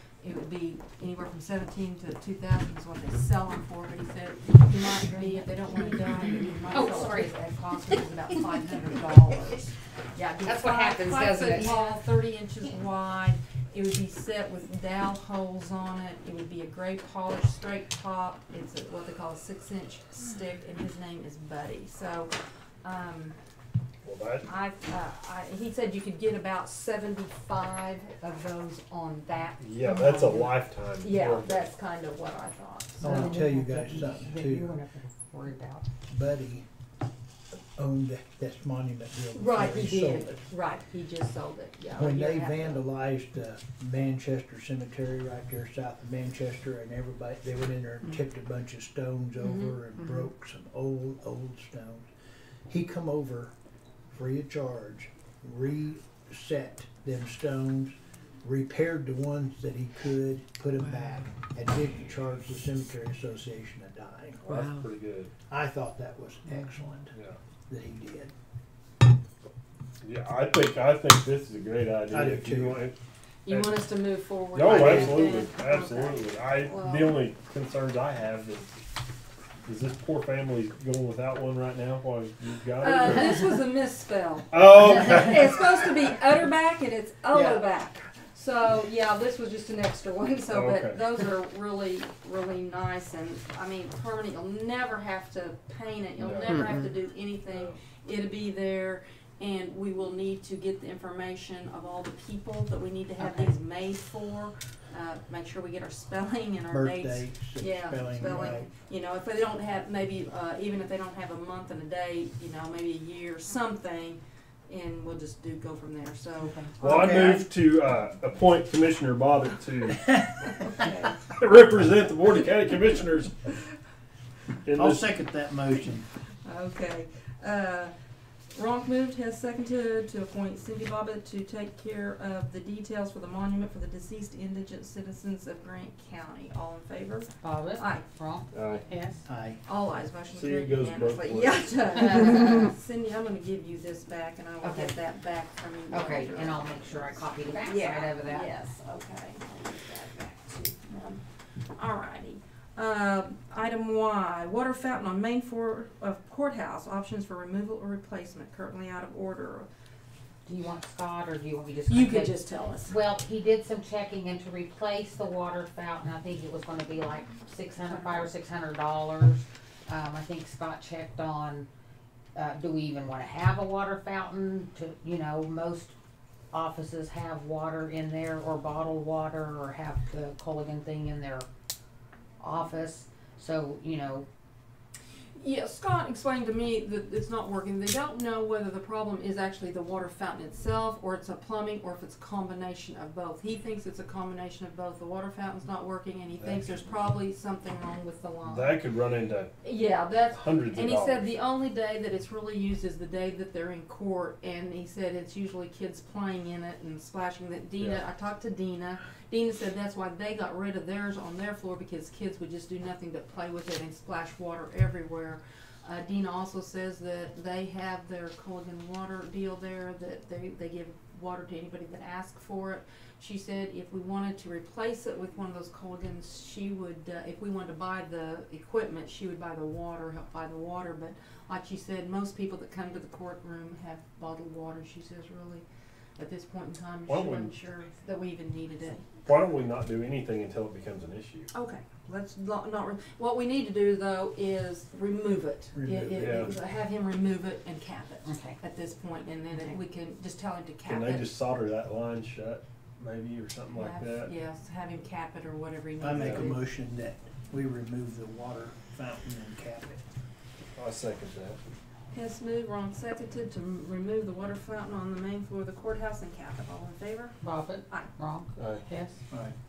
It would be anywhere from seventeen to two thousand is what they sell them for, but he said it might be, if they don't wanna die, it might Oh, sell sorry. it at cost, which is about five hundred dollars. Yeah, it'd be That's what five- happens, doesn't Five it? foot tall, thirty inches wide, it would be set with dowel holes on it, it would be a gray polished straight top, it's a- what they call a six inch stick, and his name is Buddy, so, um, Well, that, I, uh, I, he said you could get about seventy-five of those on that. yeah, that's a alone. lifetime. Yeah, order. that's kind of what I thought, I wanna so, tell you guys something That you too, won't have to worry about. Buddy owned that, this monument building. before right, he Oh. sold did, it. right, he just sold it, yeah. When you're they half right. vandalized the Manchester Cemetery right there south of Manchester and everybody, they went in there and Mm-hmm. tipped a bunch of stones over mhm. and broke some old, old stones. He come over free of charge, reset them stones, repaired the ones that he could, put them back, and didn't charge the cemetery association a dime. Well, Wow. That's pretty good, I thought that was excellent yeah. that he did. Yeah, I think, I think this is a great idea. I do If you too. want- You want us to move forward? No, with that Oh, absolutely, then? Okay. absolutely. I, the Well- only concerns I have is, is this poor family going without one right now while you've got Uh, it? or- this was a misspell. Okay. It's supposed to be Utterback and it's Ullaback. So, yeah, this was just an extra one, so, Okay. but those are really, really nice and, I mean, permanent, you'll never have to paint it, you'll No. never have to do anything. It'll be there and we will need to get the information of all the people that we need to have Okay. these made for. Uh, make sure we get our spelling and our Birth dates. dates, and Yeah, spelling, right. spelling, you know, if they don't have, maybe, uh, even if they don't have a month and a day, you know, maybe a year, something, and we'll just do, go from there, so. Well, I Okay. move to, uh, appoint Commissioner Bobbitt to represent the Board of County Commissioners. in I'll this- second that motion. Okay, uh, Ronk moved, has seconded to appoint Cindy Bobbitt to take care of the details for the monument for the deceased indigent citizens of Grant County. All in favor? Bobbit, Aye. wrong, Aye. yes. Aye. All ayes, motion See, it carried goes both unanimously. ways. Yeah, it does. Cindy, I'm gonna give you this back, and I will get Okay. that back from you. Okay, later. and I'll make sure I copy the backside Yeah, of that. Yes, okay. I'll give that back to him. Alrighty. Um, Item Y, water fountain on main floor of courthouse, options for removal or replacement, currently out of order. Do you want Scott, or do you want me to? You could contact- just tell us. Well, he did some checking and to replace the water fountain, I think it was gonna be like six hundred, five or six hundred dollars. Um, I think Scott checked on, uh, do we even wanna have a water fountain to, you know, most offices have water in there or bottled water or have the Culligan thing in their office. So, you know, Yeah, Scott explained to me that it's not working. They don't know whether the problem is actually the water fountain itself, or it's a plumbing, or if it's a combination of both. He thinks it's a combination of both. The water fountain's not working, and he thinks there's probably something wrong with the line. That could run into Yeah, that's hundreds of And he said dollars. the only day that it's really used is the day that they're in court, and he said it's usually kids playing in it and splashing. That Dina, Yeah. I talked to Dina. Dina said that's why they got rid of theirs on their floor because kids would just do nothing but play with it and splash water everywhere. Uh, Dina also says that they have their Culligan water deal there that they, they give water to anybody that asks for it. She said if we wanted to replace it with one of those Colgans, she would, uh, if we wanted to buy the equipment, she would buy the water, help buy the water. But like she said, most people that come to the courtroom have bottled water. She says really, at this point in time, she Why don't we- wasn't sure that we even needed it. Why don't we not do anything until it becomes an issue? Okay, let's not, not, re- what we need to do though is remove it. It- Remove it- it. it- Have him remove it and cap it okay. at this point, and Okay. then we can just tell him to cap Can it. they just solder that line shut, maybe, or something like Have- that? Yes, have him cap it or whatever he needs I to do. make a motion that we remove the water fountain and cap it. I second that. Hess moved, Ron seconded to m- remove the water fountain on the main floor of the courthouse and cap it. All in favor? Bobbit, Aye. wrong, Aye. yes. Right.